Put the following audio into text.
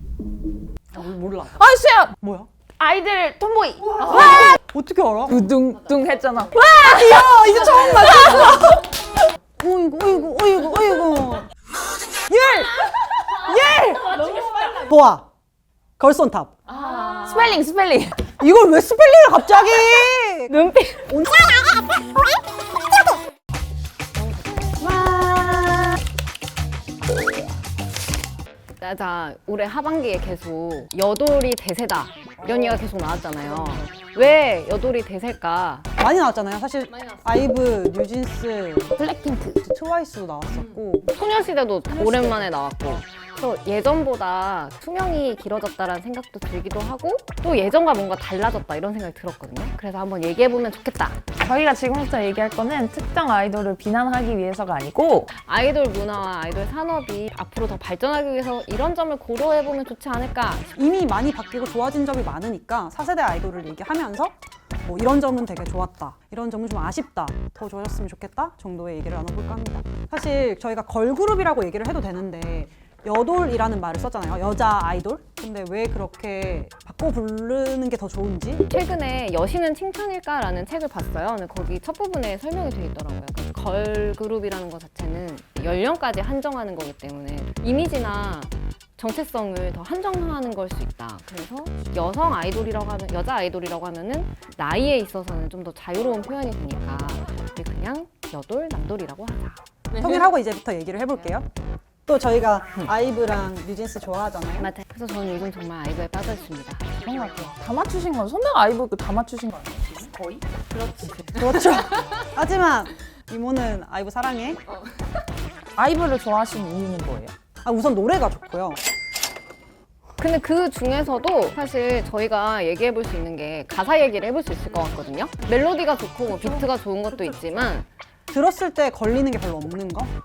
아, 몰라. 아, 시야! 뭐야? 아이들 톰보이. 어떻게 알아? 두둥둥 했잖아. 귀여워. 이제 처음 맞았어. 어이구, 어이구, 어이구, 어이구. 율! 율! 보아. 걸손탑. 스펠링, 스펠링. 이걸 왜 스펠링을 갑자기? 눈빛. 자, 자, 올해 하반기에 계속 여돌이 대세다 얘기가 계속 나왔잖아요. 왜 여돌이 대세일까? 많이 나왔잖아요. 사실 많이 나왔어요. 아이브, 뉴진스, 블랙핑크. 트와이스도 나왔었고. 소녀시대도 오랜만에 나왔고 그래서 예전보다 수명이 길어졌다라는 생각도 들기도 하고 또 예전과 뭔가 달라졌다 이런 생각이 들었거든요. 그래서 한번 얘기해보면 좋겠다. 저희가 지금부터 얘기할 거는 특정 아이돌을 비난하기 위해서가 아니고 아이돌 문화와 아이돌 산업이 앞으로 더 발전하기 위해서 이런 점을 고려해보면 좋지 않을까 이미 많이 바뀌고 좋아진 점이 많으니까 4세대 아이돌을 얘기하면서 뭐 이런 점은 되게 좋았다. 이런 점은 좀 아쉽다. 더 좋아졌으면 좋겠다. 정도의 얘기를 나눠볼까 합니다. 사실 저희가 걸그룹이라고 얘기를 해도 되는데 여돌이라는 말을 썼잖아요. 여자 아이돌. 근데 왜 그렇게 바꿔 부르는 게 더 좋은지 최근에 여신은 칭찬일까라는 책을 봤어요. 근데 거기 첫 부분에 설명이 돼 있더라고요. 그 걸그룹이라는 것 자체는 연령까지 한정하는 거기 때문에 이미지나 정체성을 더 한정하는 걸 수 있다. 그래서 여성 아이돌이라고 하면 여자 아이돌이라고 하면은 나이에 있어서는 좀 더 자유로운 표현이 되니까 우리 그냥 여돌 남돌이라고 하자. 통일하고 이제부터 얘기를 해볼게요. 또 저희가 아이브랑 뉴진스 좋아하잖아요. 맞아요. 그래서 저는 요즘 정말 아이브에 빠져 있습니다. 그런 것 같아요. 다 맞추신 건 선배가 아이브 다 맞추신 거 아니에요? 거의? 그렇죠. 하지만 이모는 아이브 사랑해. 아이브를 좋아하시는 이유는 뭐예요? 아, 우선 노래가 좋고요. 근데 그 중에서도 사실 저희가 얘기해 볼 수 있는 게 가사 얘기를 해볼 수 있을 것 같거든요. 멜로디가 좋고 뭐 비트가 좋은 것도 있지만 들었을 때 걸리는 게 별로 없는 거?